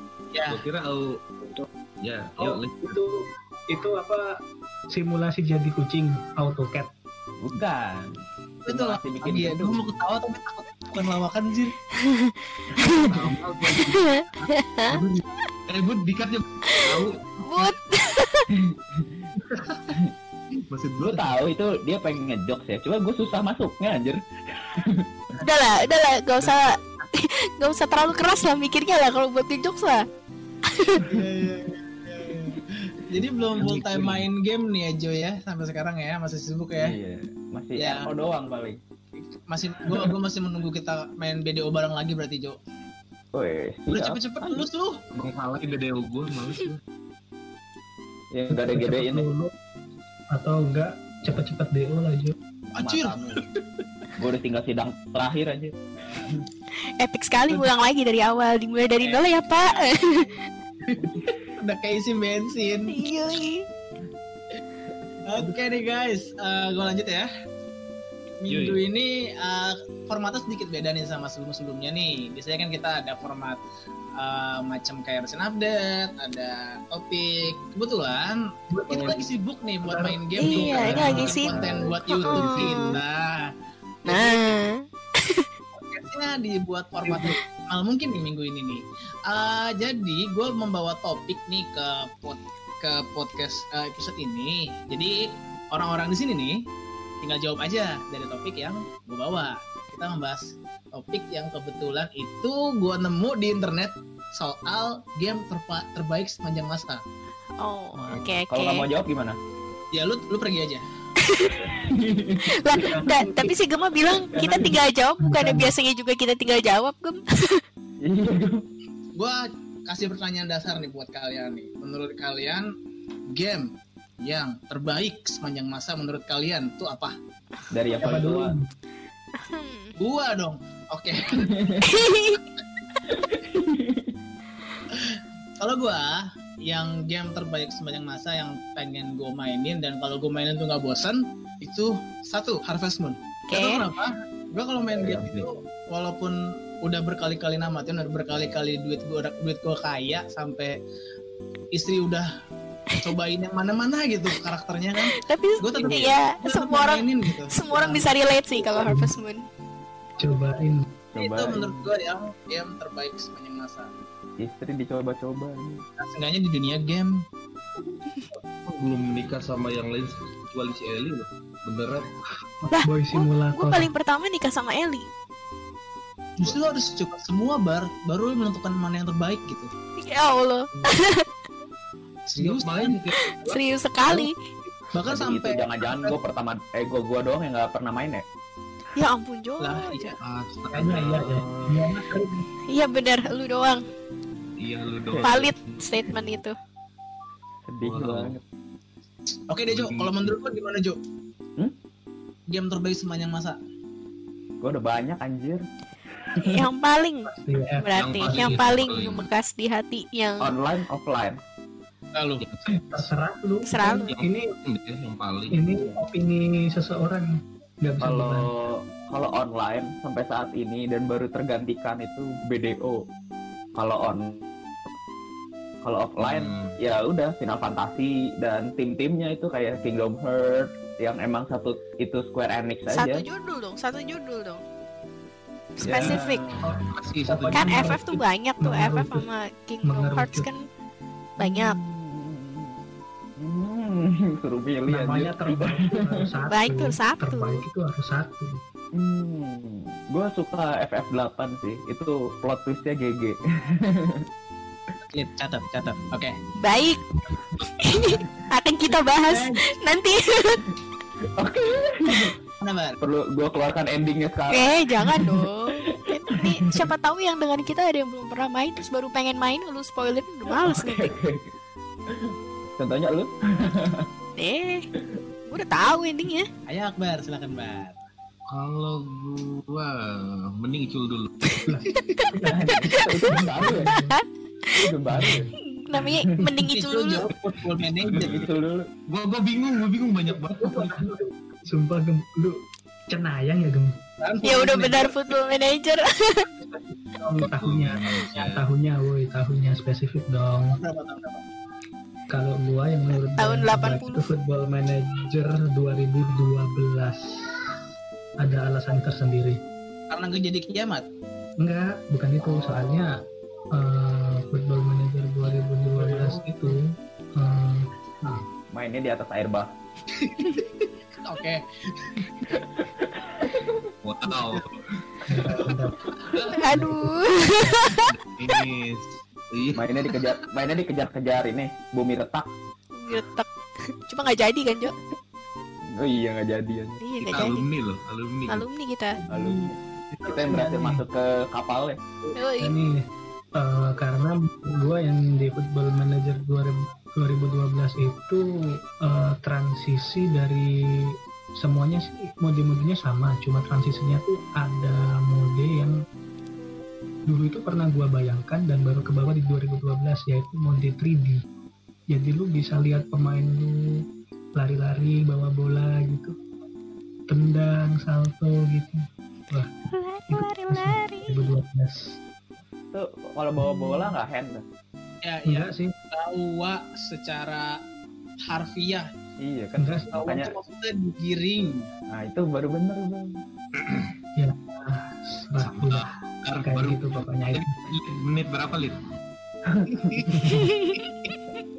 Ya, Gua kira au Ya, Oh, yuk itu itu apa simulasi jadi kucing AutoCAD. Bukan. itu lah. Bikin Iya, gue mau ketawa tapi takut bukan lawakan sih. Eh, Bud, dikatnya au. But, Masih Gue dulu tahu itu dia pengen ngejokes ya. Cuma gue susah masuknya anjir. udahlah, udahlah, gak usah gak usah terlalu keras lah mikirnya lah kalau buat jokes lah. Jadi belum full time main game nih ya Jo ya sampai sekarang ya masih sibuk ya. Iya. Masih Ya. RO doang paling. Masih gua gua masih menunggu kita main BDO bareng lagi berarti Jo. Woi, Udah siap. cepet-cepet lulus lu. Bang BDO gue males gue. Ya udah ada GD ini. Dulu, atau enggak cepet-cepet DO lah Jo. Anjir. Gue udah tinggal sidang terakhir aja. Epic sekali ulang lagi dari awal, dimulai dari nol ya pak. Udah kayak isi bensin. Iya. Oke nih guys, Eh gue lanjut ya. Minggu ini eh, formatnya sedikit beda nih sama sebelum-sebelumnya nih. Biasanya kan kita ada format eh, macam kayak recent update, ada topik. Kebetulan kita lagi sibuk nih buat main game nih. Iya, Karena ini lagi sibuk. Konten buat YouTube kita. Nah, Podcastnya dibuat format maksimal mungkin nih minggu ini nih. Eh, jadi gue membawa topik nih ke pod ke podcast eh, episode ini. Jadi orang-orang di sini nih tinggal jawab aja dari topik yang gue bawa. Kita membahas topik yang kebetulan itu gue nemu di internet soal game terpa- terbaik sepanjang masa. oh oke oke. Kalau nggak mau jawab gimana? Ya lu lu pergi aja. Lah, da- tapi si Gema bilang kita tinggal jawab, bukannya biasanya juga kita tinggal jawab, Gem? Gue kasih pertanyaan dasar nih buat kalian nih. Menurut kalian game yang terbaik sepanjang masa menurut kalian itu apa? Dari paling dulu? Hmm. Gua dong. Oke. Kalau gua yang game terbaik sepanjang masa yang pengen gue mainin dan kalau gue mainin tuh nggak bosan itu satu Harvest Moon. Tau kenapa? Gue kalau main game Iya, itu walaupun udah berkali-kali namatin, udah berkali-kali duit gue duit gue kaya sampai istri udah cobain yang mana-mana gitu karakternya kan. Tapi Gue tetap ya gua tetap semua orang mainin gitu. semua orang bisa relate sih kalau Harvest Moon. Cobain. itu menurut gue yang game terbaik sepanjang masa. Istri dicoba-coba. Nah, seenggaknya di dunia game belum menikah sama yang lain kecuali si Eli loh. Beneran. Boy Gue Simulator. paling pertama nikah sama Eli. justru harus coba semua bar baru menentukan mana yang terbaik gitu Ya Allah, serius main kayak serius sekali. bahkan Tapi sampai jangan-jangan gue pertama eh gue gua doang yang nggak pernah main ya. Ya ampun Jo. lah iya. Kayaknya iya ya. Iya, Mas. Iya bener, lu doang. Iya lu doang. Valid statement itu. Sedih Wow. banget. oke deh Jo kalau menurut lu gimana Jo Hmm? game terbaik sepanjang masa Gue udah banyak anjir. Yang paling Iya. berarti Yang yang paling- paling paling. membekas di hati yang Online, offline. lalu Terserah lu. Terserah lu. Ini Ya, yang paling. ini opini seseorang nggak bisa Kalau kalau online sampai saat ini dan baru tergantikan itu BDO. Kalau on Kalau offline Hmm. ya udah Final Fantasy dan tim-timnya itu kayak Kingdom Hearts yang emang satu itu Square Enix Satu aja. judul dong, satu judul dong. Ya. Spesifik. Satu Kan. FF tuh banyak tuh, FF sama Kingdom Hearts kan banyak. Hmm, suruh pilih namanya aja. terbaik itu harus satu Baik tuh satu. terbaik itu harus satu Hmm, gue suka FF8 sih. Itu plot twistnya GG. Lid, catat, catat. Oke. Baik. Akan kita bahas nanti. Oke. Bar? Perlu gue keluarkan endingnya sekarang. Eh, jangan dong. Nih, siapa tahu yang dengan kita ada yang belum pernah main terus baru pengen main lu spoiler udah males nanti. Contohnya lu? Eh, gue udah tahu endingnya. Ayo Akbar, silakan Bar. Kalau gua mending icul dulu. itu ya? Itu baru ya? Namanya mending itu dulu. football manager. Itu dulu. Gua gua bingung, gua bingung banyak banget. sumpah gem lu cenayang ya gem Ya udah benar football manager. Tahunnya Ya. tahunnya woi tahunnya spesifik dong Berapa tahun berapa? kalau gua yang menurut Tahun gua yang 80. terbaik itu Football Manager 2012 ada alasan tersendiri Karena gue jadi kiamat. enggak bukan itu soalnya eh, Football Manager 2012 itu eh, Mainnya di atas air bah. Oke. Wow. Aduh. Ini. Mainnya dikejar, mainnya dikejar-kejar ini bumi retak. Getek. Cuma nggak jadi kan, Jo? Oh iya nggak jadi ya. Iya, Kita jadi. alumni loh, alumni. Alumni kita. Lalu kita yang berhasil masuk ke kapal ya. Ini eh, karena gua yang di Football Manager 2000 2012 itu eh, transisi dari semuanya sih mode-modenya sama cuma transisinya tuh ada mode yang dulu itu pernah gua bayangkan dan baru ke bawah di 2012 yaitu mode 3D jadi lu bisa lihat pemain lu lari-lari bawa bola gitu. Tendang salto gitu. Lari, lari, lari. 2012 Tuh kalau bawa bola nggak hand. Ya, ya. enggak sih Bawa secara harfiah. Iya kan. Bawa Makanya itu maksudnya digiring. nah itu baru bener bang. udah Baru, kayak baru gitu pokoknya itu menit berapa lid?